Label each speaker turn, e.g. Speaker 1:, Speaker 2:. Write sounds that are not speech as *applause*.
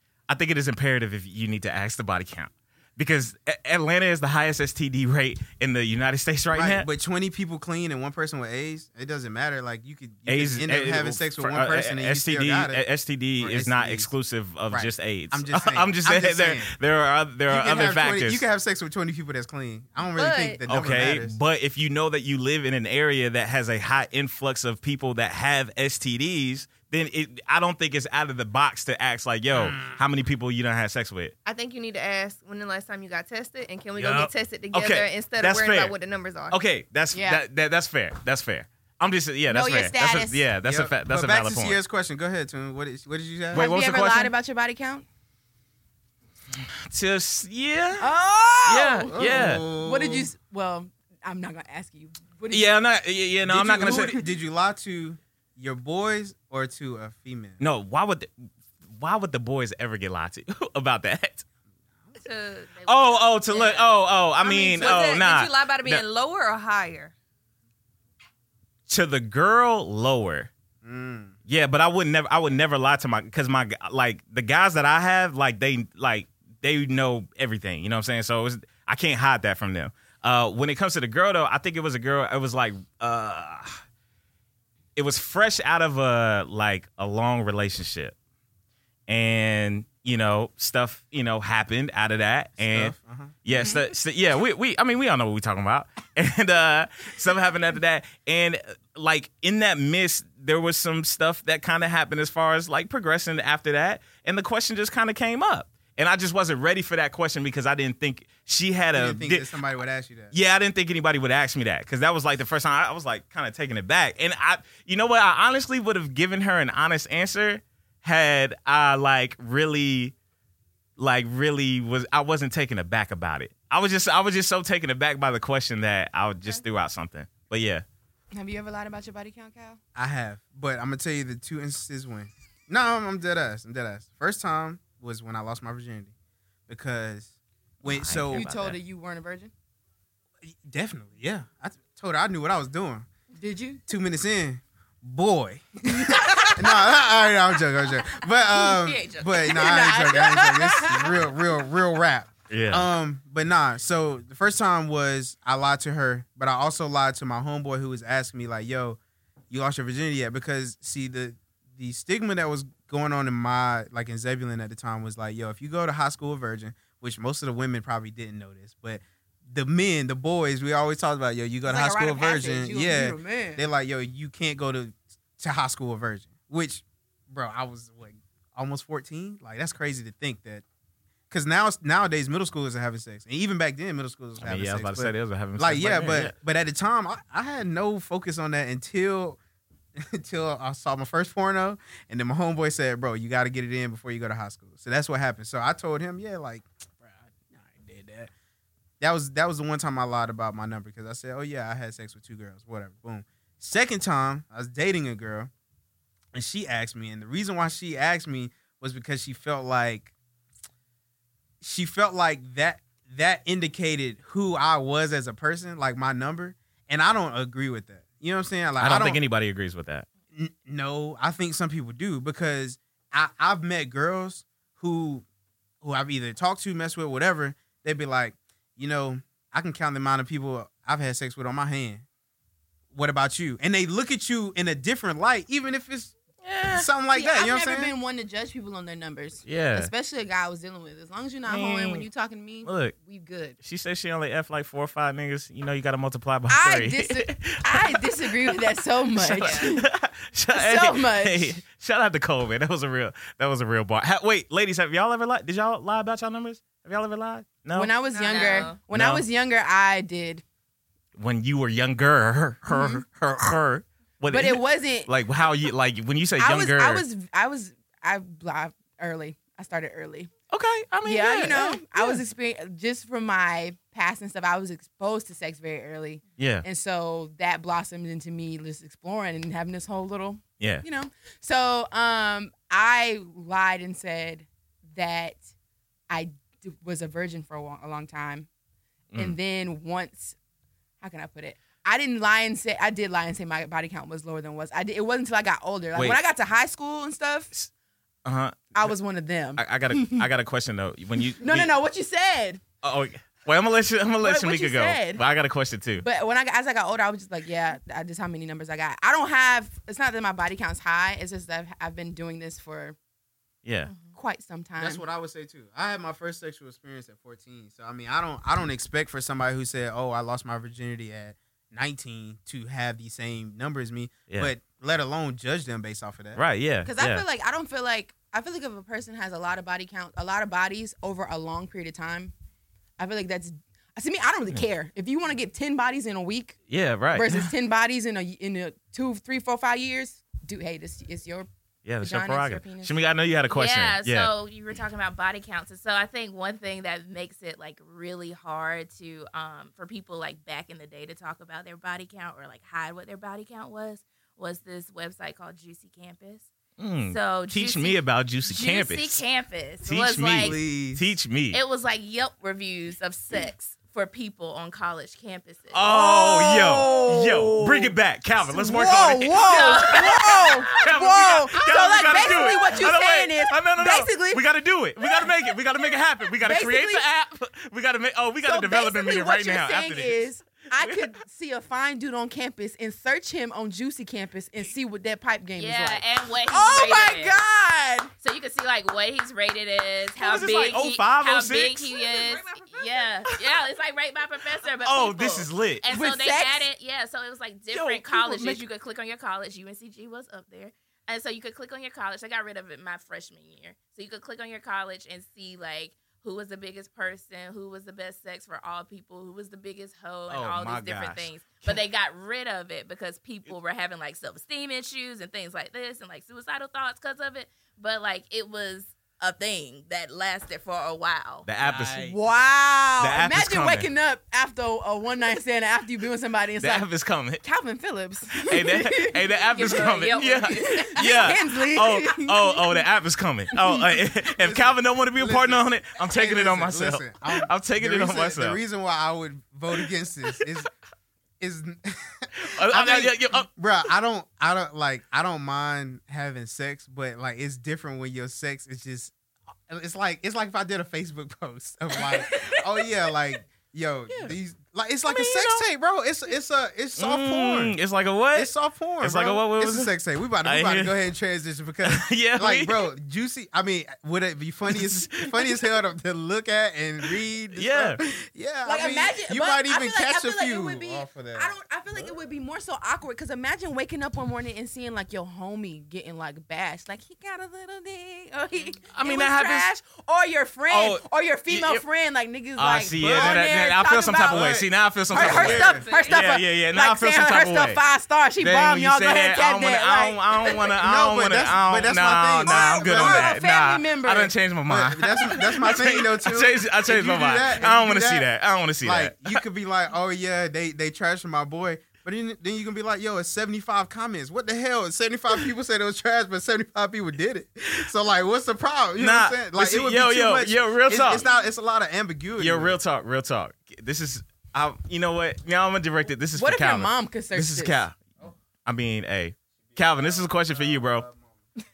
Speaker 1: I think it is imperative if you need to ask the body count because A- Atlanta is the highest STD rate in the United States right,
Speaker 2: Right,
Speaker 1: now.
Speaker 2: but twenty people clean and one person with AIDS, it doesn't matter. Like you could, you
Speaker 1: AIDS
Speaker 2: could end up
Speaker 1: eh,
Speaker 2: having sex with
Speaker 1: for-
Speaker 2: one
Speaker 1: uh,
Speaker 2: person and you
Speaker 1: STD,
Speaker 2: still got
Speaker 1: eh,
Speaker 2: it.
Speaker 1: STD
Speaker 2: Or
Speaker 1: is not
Speaker 2: STDs.
Speaker 1: exclusive of
Speaker 2: Right.
Speaker 1: just AIDS. *laughs*
Speaker 2: I'm just
Speaker 1: I'm
Speaker 2: saying.
Speaker 1: just
Speaker 2: I'm
Speaker 1: saying,
Speaker 2: just
Speaker 1: there,
Speaker 2: saying.
Speaker 1: there are oth- there
Speaker 2: You
Speaker 1: are
Speaker 2: can
Speaker 1: uh, other
Speaker 2: have 20
Speaker 1: factors.
Speaker 2: you can have sex with twenty people that's clean. I don't really
Speaker 3: But-
Speaker 2: think that number
Speaker 1: Okay,
Speaker 2: matters.
Speaker 1: but if you know that you live in an area that has a high influx of people that have STDs, then it, I don't think it's out of the box to ask like, "Yo,
Speaker 2: Hmm.
Speaker 1: how many people you don't have sex with?"
Speaker 3: I think you need to ask when the last time you got tested, and can we go
Speaker 1: Yup.
Speaker 3: get tested together
Speaker 1: Okay,
Speaker 3: instead of
Speaker 1: that's
Speaker 3: worrying
Speaker 1: fair.
Speaker 3: about what the numbers are?
Speaker 1: Okay, that's
Speaker 4: Yeah.
Speaker 1: that, that that's fair. That's fair. I'm just yeah,
Speaker 4: Know
Speaker 1: that's
Speaker 4: your
Speaker 1: fair. That's
Speaker 4: status.
Speaker 1: a, yeah, that's
Speaker 2: Yep.
Speaker 1: a fa- that's
Speaker 2: but
Speaker 1: a
Speaker 2: back
Speaker 1: valid
Speaker 2: to
Speaker 1: point.
Speaker 2: Sierra's question. Go ahead, Tune. What is what did you say?
Speaker 1: Wait,
Speaker 4: have
Speaker 1: what was
Speaker 4: you
Speaker 1: the
Speaker 4: ever
Speaker 1: question?
Speaker 4: lied about your body count?
Speaker 1: Just yeah,
Speaker 4: Oh,
Speaker 1: yeah, yeah,
Speaker 2: Oh.
Speaker 4: What did you? s- Well, I'm not gonna ask you. What did
Speaker 1: yeah. I'm not. Yeah, yeah no,
Speaker 2: Did
Speaker 1: I'm not
Speaker 2: you-
Speaker 1: gonna
Speaker 2: who
Speaker 1: say.
Speaker 2: Did, did you lie to your boys or to a female?
Speaker 1: No, why would the, why would the boys ever get lied to *laughs* about that?
Speaker 3: To- they-
Speaker 1: Oh, oh, to look. Oh, oh. I *laughs*
Speaker 3: I
Speaker 1: mean,
Speaker 3: was
Speaker 1: oh,
Speaker 3: it-
Speaker 1: nah.
Speaker 3: Did you lie about it being
Speaker 1: Nah.
Speaker 3: lower or higher?
Speaker 1: To the girl, lower.
Speaker 2: Mm.
Speaker 1: Yeah, but I would never. I would never lie to my because my like the guys that I have like they like they know everything. You know what I'm saying? So it was, I can't hide that from them. Uh, when it comes to the girl though, I think it was a girl. It was like uh, it was fresh out of a like a long relationship, and you know stuff you know happened out of that, and
Speaker 2: Stuff, uh-huh.
Speaker 1: Mm-hmm. yeah, *laughs* stu- stu- yeah, we, we I mean we all know what we're talking about. And uh something happened after that. And like in that mist, there was some stuff that kind of happened as far as like progressing after that, and the question just kind of came up, and I just wasn't ready for that question because I didn't think she had
Speaker 2: I
Speaker 1: a.
Speaker 2: didn't think
Speaker 1: di-
Speaker 2: that somebody would ask you that.
Speaker 1: yeah, I didn't think anybody would ask me that because that was like the first time I, I was like kind of taking it back, and I, you know what, I honestly would have given her an honest answer had I like really, like really was I wasn't taken aback about it. I was just I was just so taken aback by the question that I would just threw out something. But yeah,
Speaker 4: Have you ever lied about your body count, Cal?
Speaker 2: I have, but I'm gonna tell you the two instances when. No, I'm, I'm dead ass. I'm dead ass. First time was when I lost my virginity because
Speaker 1: I
Speaker 2: when
Speaker 1: ain't
Speaker 2: so
Speaker 1: care
Speaker 4: You
Speaker 1: about
Speaker 4: told
Speaker 1: that.
Speaker 4: her you weren't a virgin.
Speaker 2: definitely yeah. I told her I knew what I was doing.
Speaker 4: Did you?
Speaker 2: Two minutes in, boy. *laughs* no, I, I, I'm joking. I'm joking. But um,
Speaker 3: He ain't joking.
Speaker 2: but no, I ain't joking. I ain't joking. This is real, real, real rap.
Speaker 1: yeah.
Speaker 2: Um, but nah. So the first time was I lied to her, but I also lied to my homeboy who was asking me like, "Yo, you lost your virginity yet?" Because see the the stigma that was going on in my like in Zebulon at the time was like, "Yo, if you go to high school a virgin," which most of the women probably didn't know this, but the men, the boys, we always talked about, "Yo, you go to
Speaker 4: It's
Speaker 2: high
Speaker 4: like a rite
Speaker 2: school a
Speaker 4: of passage.
Speaker 2: virgin."
Speaker 4: You a-
Speaker 2: yeah,
Speaker 4: you a man.
Speaker 2: they're like, "Yo, you can't go to to high school a virgin," which, bro, I was what almost fourteen. Like that's crazy to think that because now nowadays middle schoolers are having sex, and even back then middle schoolers were
Speaker 1: I mean,
Speaker 2: having
Speaker 1: yeah, I was
Speaker 2: sex.
Speaker 1: about to
Speaker 2: but-
Speaker 1: say they was having
Speaker 2: like
Speaker 1: sex
Speaker 2: yeah,
Speaker 1: back
Speaker 2: but
Speaker 1: then,
Speaker 2: but at the time I, I had no focus on that until *laughs* until I saw my first porno, and then my homeboy said, "Bro, you got to get it in before you go to high school." So that's what happened. So I told him, "Yeah, like, bro, I, I did that." That was that was the one time I lied about my number because I said, "Oh yeah, I had sex with two girls, whatever." Boom. Second time I was dating a girl, and she asked me, and the reason why she asked me was because she felt like she felt like that that indicated who I was as a person, like my number, and I don't agree with that. You know what I'm saying? Like
Speaker 1: I don't think anybody agrees with that.
Speaker 2: N- no, I think some people do because I, I've met girls who who I've either talked to, messed with, whatever. They'd be like, you know, I can count the amount of people I've had sex with on my hand. What about you? And they look at you in a different light, even if it's something like
Speaker 4: See,
Speaker 2: that.
Speaker 4: Eh,
Speaker 2: you
Speaker 4: I've
Speaker 2: know what
Speaker 4: never
Speaker 2: I'm saying?
Speaker 4: been one to judge people on their numbers,
Speaker 1: Yeah.
Speaker 4: especially a guy I was dealing with. As long as you're not
Speaker 1: Man.
Speaker 4: hoeing when you're talking to me,
Speaker 1: Look,
Speaker 4: we good.
Speaker 1: she said she only f like four or five niggas. You know, you got to multiply by
Speaker 4: I
Speaker 1: three.
Speaker 4: dis- *laughs*
Speaker 1: *laughs*
Speaker 4: I disagree with that *laughs* so much.
Speaker 1: Shout *laughs* out- Shout-
Speaker 4: So much.
Speaker 1: shout out to Cole, man. That was a real. That was a real bar. Ha- wait, ladies, have y'all ever lied? Did y'all lie about y'all numbers? Have y'all ever lied? No.
Speaker 4: When I was
Speaker 3: No,
Speaker 4: younger,
Speaker 3: no.
Speaker 4: when
Speaker 1: No.
Speaker 4: I was younger, I did,
Speaker 1: When you were younger, her, her,
Speaker 4: Mhm.
Speaker 1: her, her. What-
Speaker 4: but it wasn't.
Speaker 1: like how you like when you say
Speaker 4: I was,
Speaker 1: younger.
Speaker 4: I was, I was, I lied early. I started early.
Speaker 1: okay. I mean,
Speaker 4: yeah, you know,
Speaker 1: yeah,
Speaker 4: I was experienced just from my past and stuff. I was exposed to sex very early,
Speaker 1: Yeah,
Speaker 4: and so that blossomed into me just exploring and having this whole little
Speaker 1: yeah.
Speaker 4: you know. So um, I lied and said that I d- was a virgin for a, wa- a long time,
Speaker 1: Mm.
Speaker 4: and then once, how can I put it? I didn't lie and say I did lie and say my body count was lower than it was. I did, it wasn't until I got older. Like
Speaker 1: Wait.
Speaker 4: when I got to high school and stuff,
Speaker 1: Uh huh.
Speaker 4: I was one of them.
Speaker 1: I, I got a. I got a question though. When you
Speaker 4: no, no, no. What you said,
Speaker 1: Oh, wait, I'm gonna let you. I'm gonna let
Speaker 4: What-
Speaker 1: you
Speaker 4: what
Speaker 1: Shamika
Speaker 4: you
Speaker 1: go.
Speaker 4: said?
Speaker 1: But I got a question too.
Speaker 4: but when I got, as I got older, I was just like, yeah, I, just how many numbers I got. I don't have. It's not that my body count's high. It's just that I've, I've been doing this for
Speaker 1: yeah,
Speaker 4: quite some time.
Speaker 2: That's what I would say too. I had my first sexual experience at 14, so I mean, I don't, I don't expect for somebody who said, "Oh, I lost my virginity at 19," to have the same number as me,
Speaker 1: yeah.
Speaker 2: but let alone judge them based off of that.
Speaker 1: right, yeah,
Speaker 4: Because I
Speaker 1: yeah.
Speaker 4: feel like I don't feel like I feel like if a person has a lot of body count, a lot of bodies over a long period of time, I feel like that's to me. I don't really care if you want to get ten bodies in a week
Speaker 1: yeah, right.
Speaker 4: versus ten bodies in a in a two, three, four, five years. Do hey, this is your
Speaker 1: *laughs* yeah, that's your
Speaker 4: vaginas, your
Speaker 1: prerogative.
Speaker 4: penis.
Speaker 1: Shamika, I know you had a question.
Speaker 5: Yeah,
Speaker 1: yeah.
Speaker 5: so you were talking about body counts, and so I think one thing that makes it like really hard to um for people like back in the day to talk about their body count or like hide what their body count was was this website called Juicy Campus.
Speaker 1: Mm.
Speaker 5: So
Speaker 1: Teach
Speaker 5: Juicy-
Speaker 1: me about Juicy,
Speaker 5: Juicy
Speaker 1: Campus.
Speaker 5: Campus
Speaker 1: Teach
Speaker 5: was
Speaker 1: me.
Speaker 5: like
Speaker 2: Please.
Speaker 1: Teach me.
Speaker 5: it was like Yelp reviews of sex for people on college campuses.
Speaker 1: oh, yo, yo,
Speaker 4: Whoa.
Speaker 1: bring it back, *laughs* Calvin. Let's work
Speaker 4: whoa,
Speaker 1: on it.
Speaker 4: whoa, whoa,
Speaker 1: Calvin,
Speaker 4: whoa.
Speaker 1: We got,
Speaker 4: so
Speaker 1: Calvin, we
Speaker 4: like
Speaker 1: gotta do
Speaker 4: basically
Speaker 1: it.
Speaker 4: what you're
Speaker 1: Oh, no,
Speaker 4: saying
Speaker 1: wait.
Speaker 4: is
Speaker 1: oh, no, no, no.
Speaker 4: basically
Speaker 1: we gotta do it. We gotta make it. We gotta make it happen. We gotta create
Speaker 4: *laughs* Basically-
Speaker 1: the app. *laughs* We gotta make. Oh, we gotta
Speaker 4: so
Speaker 1: develop it
Speaker 4: basically
Speaker 1: meeting
Speaker 4: what
Speaker 1: right
Speaker 4: you're
Speaker 1: now.
Speaker 4: saying
Speaker 1: After this,
Speaker 4: is I could see a fine dude on campus and search him on Juicy Campus and see what that pipe game is
Speaker 5: yeah,
Speaker 4: like.
Speaker 5: and what? he
Speaker 4: Oh my
Speaker 5: rated it.
Speaker 4: god.
Speaker 5: So you can see like what he's rated as, how
Speaker 1: is this,
Speaker 5: big,
Speaker 1: like, oh,
Speaker 5: he,
Speaker 1: 05,
Speaker 5: how
Speaker 1: 06?
Speaker 5: big he
Speaker 3: What is
Speaker 5: is.
Speaker 3: this, Rate My Professor?
Speaker 5: Yeah, yeah, it's like rate my professor. But
Speaker 1: Oh,
Speaker 5: people.
Speaker 1: this is lit.
Speaker 5: And
Speaker 4: With
Speaker 5: so they
Speaker 4: sex?
Speaker 5: had it, yeah. So it was like different
Speaker 1: people
Speaker 5: colleges.
Speaker 1: make-
Speaker 5: you could click on your college. UNCG was up there, and so you could click on your college. I got rid of it my freshman year, so you could click on your college and see like who was the biggest person, who was the best sex for all people, who was the biggest hoe, and
Speaker 1: Oh,
Speaker 5: all
Speaker 1: my
Speaker 5: these different
Speaker 1: gosh.
Speaker 5: things.
Speaker 1: *laughs*
Speaker 5: But they got rid of it because people were having like self esteem issues and things like this, and like suicidal thoughts because of it. But like it was a thing that lasted for a while.
Speaker 1: The app is
Speaker 6: Nice.
Speaker 1: The
Speaker 4: Wow.
Speaker 1: app is
Speaker 4: Imagine
Speaker 1: coming.
Speaker 4: waking up after a one night stand after you've been with somebody and
Speaker 1: the
Speaker 4: it's like,
Speaker 1: app is
Speaker 4: *laughs*
Speaker 1: coming.
Speaker 4: Calvin Phillips.
Speaker 1: Hey, the, hey,
Speaker 4: *laughs*
Speaker 1: the app *laughs*
Speaker 5: Give
Speaker 1: is
Speaker 5: her a
Speaker 1: coming.
Speaker 5: Yelp
Speaker 1: Yeah,
Speaker 5: review.
Speaker 1: yeah.
Speaker 4: Hensley.
Speaker 1: Oh, oh, oh! The app is
Speaker 2: *laughs*
Speaker 1: coming. Oh, uh, if Calvin don't want to be a partner
Speaker 2: listen.
Speaker 1: on it, I'm taking it on
Speaker 2: Listen,
Speaker 1: myself.
Speaker 2: listen, I'm-
Speaker 1: I'm taking
Speaker 2: the
Speaker 1: it on
Speaker 2: reason- The
Speaker 1: myself.
Speaker 2: reason why I would vote against this is is *laughs*
Speaker 1: Uh,
Speaker 2: I
Speaker 1: uh,
Speaker 2: think-
Speaker 1: yeah, yeah, uh,
Speaker 2: Bruh, I don't, I don't like, I don't mind having sex, but like, it's different when your sex is just, it's like, it's like if I did a Facebook *laughs* post of
Speaker 1: *laughs*
Speaker 2: like, oh yeah, like, yo,
Speaker 4: Yeah.
Speaker 2: these, like, it's like
Speaker 1: mean,
Speaker 2: a
Speaker 1: you
Speaker 2: sex
Speaker 1: know-
Speaker 2: tape, bro. It's, it's a, it's soft
Speaker 1: mm,
Speaker 2: porn.
Speaker 1: It's like a what?
Speaker 2: It's soft porn.
Speaker 1: It's like
Speaker 2: bro.
Speaker 1: a what- what
Speaker 2: It's
Speaker 1: was
Speaker 2: a
Speaker 1: it?
Speaker 2: sex tape. We about to, we
Speaker 1: I
Speaker 2: about to
Speaker 1: hear-
Speaker 2: go ahead and transition because
Speaker 1: *laughs* yeah, we-
Speaker 2: *laughs* like bro, juicy. I mean, would it be
Speaker 1: *laughs*
Speaker 2: funny? As, funny as hell to, to look at and read. and
Speaker 1: Yeah.
Speaker 2: stuff? *laughs* yeah.
Speaker 4: *laughs* Like,
Speaker 2: I mean,
Speaker 4: imagine-
Speaker 2: you
Speaker 4: but
Speaker 2: might
Speaker 4: I
Speaker 2: even
Speaker 4: feel like- I
Speaker 2: catch a
Speaker 4: feel like it
Speaker 2: few
Speaker 4: would be-
Speaker 2: off of that.
Speaker 4: I don't. I feel like it would be more so awkward because imagine waking up one morning and seeing like your homie getting like bashed, like he got a little dick, or he.
Speaker 1: I
Speaker 4: I
Speaker 1: mean,
Speaker 4: mean,
Speaker 1: that
Speaker 4: that
Speaker 1: happens-
Speaker 4: trash, or your friend,
Speaker 1: Oh,
Speaker 4: or your female
Speaker 1: yeah.
Speaker 4: friend, like niggas
Speaker 1: Ah,
Speaker 4: like.
Speaker 1: see,
Speaker 4: blowing
Speaker 1: yeah, now that,
Speaker 4: there,
Speaker 1: now I feel
Speaker 4: talking
Speaker 1: some type
Speaker 4: about-
Speaker 1: of way. See, now I feel some
Speaker 4: Her,
Speaker 1: type
Speaker 4: her
Speaker 1: of way.
Speaker 4: stuff, her stuff,
Speaker 1: Yeah, yeah, yeah. Now I
Speaker 4: like
Speaker 1: feel
Speaker 4: saying
Speaker 1: some type
Speaker 4: her
Speaker 1: of
Speaker 4: stuff
Speaker 1: way.
Speaker 4: five star. She
Speaker 1: Then
Speaker 4: bomb
Speaker 1: when
Speaker 4: y'all.
Speaker 1: you
Speaker 4: Go
Speaker 1: say
Speaker 4: ahead,
Speaker 1: that, I
Speaker 4: tap
Speaker 1: don't wanna-
Speaker 4: that.
Speaker 1: I
Speaker 4: like-
Speaker 1: don't- I don't want
Speaker 2: *laughs*
Speaker 1: to.
Speaker 2: No,
Speaker 1: I don't
Speaker 2: but
Speaker 1: want to.
Speaker 2: that's-
Speaker 1: I
Speaker 2: but
Speaker 1: don't.
Speaker 2: that's
Speaker 1: Nah,
Speaker 2: my thing.
Speaker 1: nah, I'm
Speaker 2: Or-
Speaker 1: good on
Speaker 2: or a
Speaker 1: that.
Speaker 4: family
Speaker 1: Nah,
Speaker 4: member.
Speaker 1: I done changed my
Speaker 2: But
Speaker 1: mind.
Speaker 2: that's that's my thing
Speaker 1: *laughs*
Speaker 2: though
Speaker 1: I
Speaker 2: too.
Speaker 1: changed, I
Speaker 2: If
Speaker 1: changed
Speaker 2: you
Speaker 1: my
Speaker 2: do
Speaker 1: mind.
Speaker 2: that- if
Speaker 1: I
Speaker 2: you
Speaker 1: don't want
Speaker 2: do
Speaker 1: to see
Speaker 2: that,
Speaker 1: that. I don't want to see
Speaker 2: Like
Speaker 1: that.
Speaker 2: you could be like, oh
Speaker 1: *laughs*
Speaker 2: yeah, they they trashing my boy, but then, then you can be like, yo, it's seventy five comments. What the hell?
Speaker 1: *laughs*
Speaker 2: Seventy five people said it was trash, but seventy five people did it. So like, what's the problem? You know
Speaker 1: Nah,
Speaker 2: what I'm saying?
Speaker 1: but
Speaker 2: Like
Speaker 1: see,
Speaker 2: it would
Speaker 1: yo,
Speaker 2: be too
Speaker 1: yo,
Speaker 2: much.
Speaker 1: yo, real
Speaker 2: it's,
Speaker 1: talk.
Speaker 2: It's not. It's a lot of ambiguity.
Speaker 1: Yo, real talk, real talk. This is, I. You know what? Now I'm gonna direct it. This is
Speaker 4: What
Speaker 1: for
Speaker 4: if your
Speaker 1: Calvin.
Speaker 4: mom could search
Speaker 1: This
Speaker 4: this?
Speaker 1: is Cal. I mean, hey, Calvin. This is a question for you, bro.